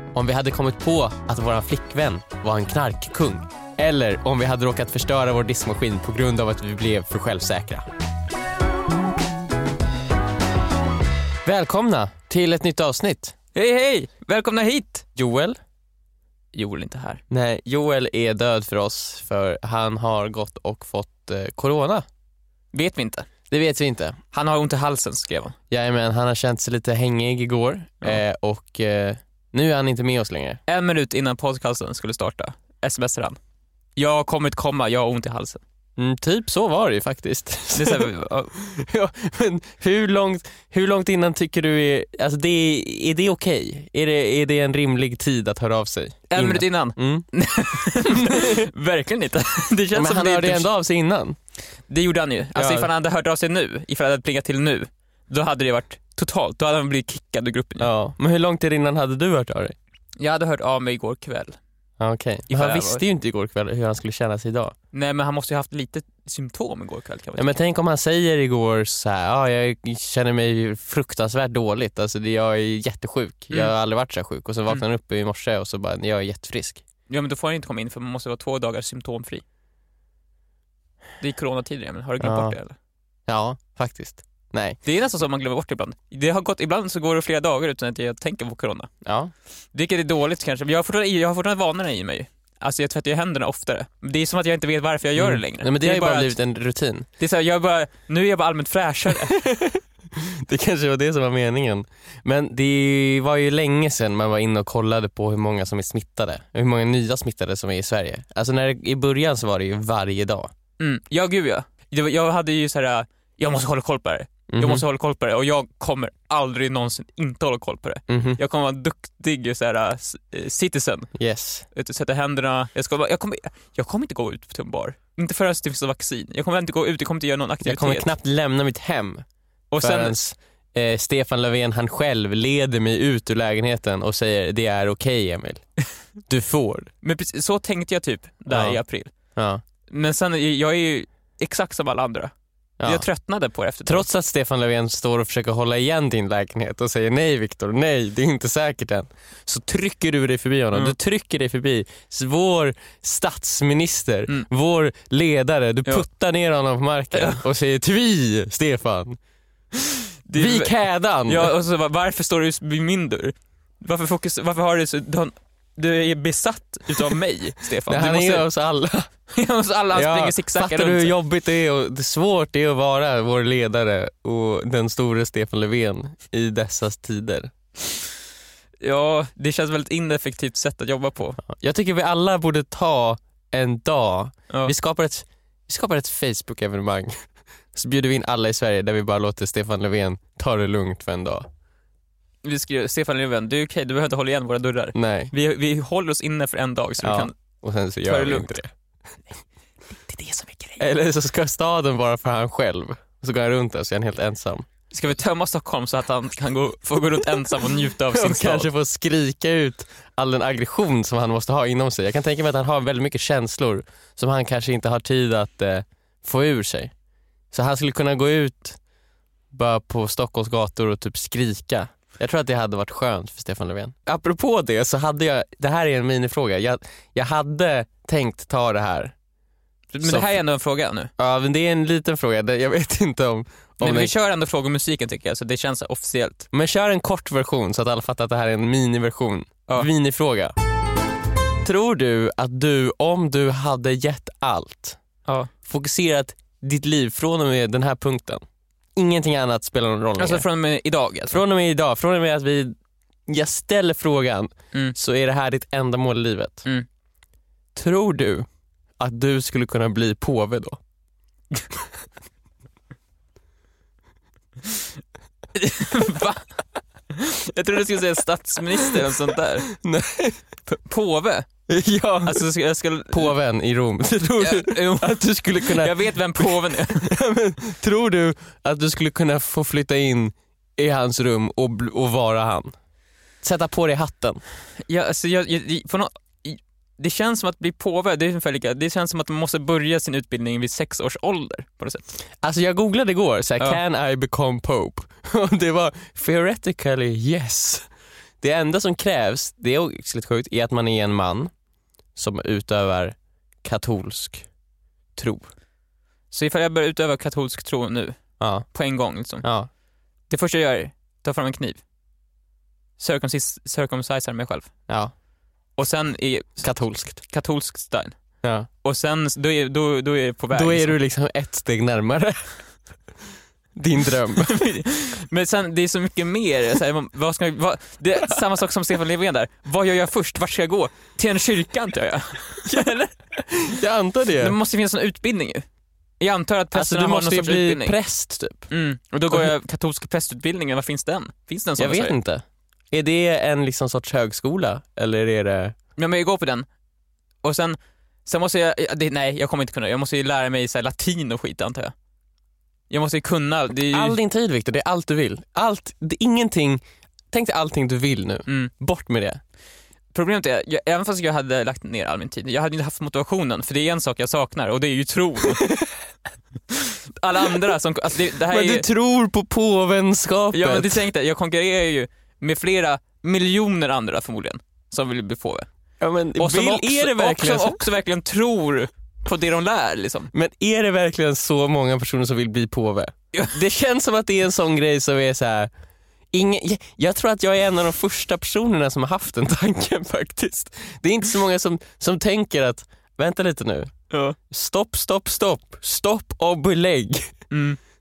om vi hade kommit på att vår flickvän var en knarkkung eller om vi hade råkat förstöra vår diskmaskin på grund av att vi blev för självsäkra. Välkomna till ett nytt avsnitt. Hej hej! Välkomna hit! Joel? Joel är inte här. Nej, Joel är död för oss för han har gått och fått eh, corona. Vet vi inte. Det vet vi inte. Han har ont i halsen skrev han. Jajamän, han har känt sig lite hängig igår Ja. eh, och eh, nu är han inte med oss längre. En minut innan podcasten skulle starta smsade han. Jag kommer inte komma, jag har ont i halsen. Mm, typ så var det ju faktiskt. Det här, ja, ja, men hur långt, hur långt innan tycker du är, alltså det, är det okej? Är, det, är det en rimlig tid att höra av sig? en Innan? minut innan. Mm. Verkligen inte. Det känns Men som han det, hörde inte- ändå av sig innan. det gjorde han ju. Alltså Ja. ifall han hade hört av sig nu, ifall det hade plingat till nu, då hade det varit totalt, då hade han blivit kickad ur gruppen. Ja. Men hur långt innan hade du hört av dig? Jag hade hört av mig igår kväll. Okej, men Ifall han visste ju inte igår kväll hur han skulle känna sig idag. Nej men han måste ju haft lite symptom igår kväll kan man Ja, men tänk om han säger igår så här, ja, jag känner mig fruktansvärt dåligt, alltså det, jag är jättesjuk, jag har Mm. aldrig varit så här sjuk och så vaknar han upp i morse och så bara, jag är jättefrisk. Ja men då får han inte komma in för man måste vara två dagar symptomfri. Det är coronatider Emil, har du glömt Ja. bort det eller? Ja, faktiskt. Nej. Det är nästan så man glömmer bort det ibland. Det har gått, ibland så går det flera dagar utan att jag tänker på corona. Ja. Vilket är dåligt kanske, men jag har fortfarande, jag har fortfarande vanorna i mig. Alltså jag tvättar ju händerna oftare. Det är som att jag inte vet varför jag gör det längre. Nej, men det, har är ju bara att- blivit en rutin. Det är så här, jag bara, nu är jag bara allmänt fräschare. Det kanske var det som var meningen. Men det var ju länge sedan man var inne och kollade på hur många som är smittade. Hur många nya smittade som är i Sverige. Alltså när det, i början så var det ju varje dag. Mm. Ja gud ja. Det var- Jag hade ju så här. jag måste hålla koll på det här. Mhm. Jag måste hålla koll på det och jag kommer aldrig någonsin inte hålla koll på det. Mhm. Jag kommer vara en duktig så här, eh, citizen. Yes. Sätta händerna, jag, ska, jag, kommer, jag kommer inte gå ut till en bar. Inte förrän det finns vaccin. Jag kommer inte gå ut, jag kommer inte göra någon aktivitet. Jag kommer knappt lämna mitt hem och sen, förrän eh, Stefan Löfven han själv leder mig ut ur lägenheten och säger det är okej Emil. Du får. men precis, så tänkte jag typ där Ja. i april. Ja. Men sen, jag är ju exakt som alla andra. Ja. Jag tröttnade på det efter ett tag. Trots att Stefan Löfven står och försöker hålla igen din lägenhet och säger nej Viktor, nej det är inte säkert än. Så trycker du dig förbi honom. Mm. Du trycker dig förbi vår statsminister, Mm. vår ledare. Du Ja. puttar ner honom på marken och säger tvi Stefan. Det Vik hädan. Ja, och så varför står du vid min dörr? Varför, fokus, varför har du så, du, har, du är besatt utav mig, Stefan. det här måste, är oss alla. måste alla Ja, springer zigzaggar fattar du hur runt. jobbigt det är och hur svårt det är att vara vår ledare och den store Stefan Löfven i dessa tider? Ja, det känns väldigt ineffektivt sätt att jobba på. Jag tycker vi alla borde ta en dag Ja. Vi skapar ett, vi skapar ett Facebook-evenemang. Så bjuder vi in alla i Sverige där vi bara låter Stefan Löfven ta det lugnt för en dag. Vi skriver, Stefan Löfven, du är okej, du behöver inte hålla igen våra dörrar. Nej, Vi, vi håller oss inne för en dag så Ja. vi kan... och sen så gör det vi lugnt. inte det. Det är det som är grejen. Eller så ska staden vara för han själv. Och så går han runt där så är han helt ensam. Ska vi tömma Stockholm så att han kan gå, få gå runt ensam och njuta av sin stad? kanske få skrika ut all den aggression som han måste ha inom sig. Jag kan tänka mig att han har väldigt mycket känslor som han kanske inte har tid att eh, få ur sig. Så han skulle kunna gå ut bara på Stockholms gator och typ skrika. Jag tror att det hade varit skönt för Stefan Löfven. Apropå det så hade jag, det här är en minifråga, jag, jag hade tänkt ta det här. Men Så- det här är ändå en fråga nu. Ja men det är en liten fråga, Det- jag vet inte om... om Men vi kör ändå fråga om musiken tycker jag, så det känns officiellt. men kör en kort version så att alla fattar att det här är en miniversion. Ja. Minifråga. Tror du att du, om du hade gett allt, Ja. fokuserat ditt liv från och med den här punkten, ingenting annat spelar någon roll Alltså längre. från och med idag alltså. Från och med idag, från och med att vi, jag ställer frågan, Mm. så är det här ditt enda mål i livet. Mm. Tror du att du skulle kunna bli påve då? Va? Jag trodde du skulle säga statsminister eller sånt där. Nej. P- påve? ja, Alltså ska- jag ska... påven i Rom. Tror Ja, du jo. att du skulle kunna, Jag vet vem påven är. men, tror du att du skulle kunna få flytta in i hans rum och, och vara han? Sätta på dig hatten. Ja, alltså jag, jag, på nå- det känns som att bli påve, det är ungefär lika, det känns som att man måste börja sin utbildning vid sex års ålder på något sätt. Alltså jag googlade igår, så här, Ja. can I become pope? Och det var theoretically yes. Det enda som krävs, det är också lite sjukt, är att man är en man som utövar katolsk tro. Så ifall jag börjar utöva katolsk tro nu, Ja, på en gång liksom. ja. Det första jag gör, ta fram en kniv. Circumcis- Circumcisar mig själv. ja. Och sen i katolskt. katolsk style. Ja. Och sen, då är, då, då är jag på väg. Då är liksom. du liksom ett steg närmare din dröm. Men sen, det är så mycket mer. Så här, vad ska, vad, det är samma sak som Stefan Löfven där. Vad gör jag först? Vart ska jag gå? Till en kyrka antar jag. Eller? Jag antar det. Det måste finnas en utbildning ju. Jag antar att alltså prästerna du har någon måste ju sorts bli utbildning. präst typ. Mm. Och då går jag katolska prästutbildningen, var finns den? Finns den sån Jag vet Sverige? inte. Är det en liksom sorts högskola eller är det... Ja, men jag går på den. Och sen, sen måste jag, ja, det, nej jag kommer inte kunna, jag måste ju lära mig så här, latin och skit antar jag. Jag måste ju kunna, det är ju, All din tid Viktor, det är allt du vill. Allt, det ingenting, tänk dig allting du vill nu. mm. Bort med det. Problemet är, jag, även fast jag hade lagt ner all min tid, jag hade inte haft motivationen, för det är en sak jag saknar och det är ju tron. Alla andra som, alltså det, det här Men är ju, du tror på påvenskapet. ja men du tänkte, jag konkurrerar ju med flera miljoner andra förmodligen, som vill bli påve. Ja, men Och som, vill, också, är det verkligen och som så? också verkligen tror på det de lär liksom. Men är det verkligen så många personer som vill bli påve? Det känns som att det är en sån grej som är så här. Ingen, jag, jag tror att jag är en av de första personerna som har haft den tanken faktiskt. Det är inte så många som, som tänker att, vänta lite nu, Ja. stopp, stopp, stopp, stopp och belägg. Mm.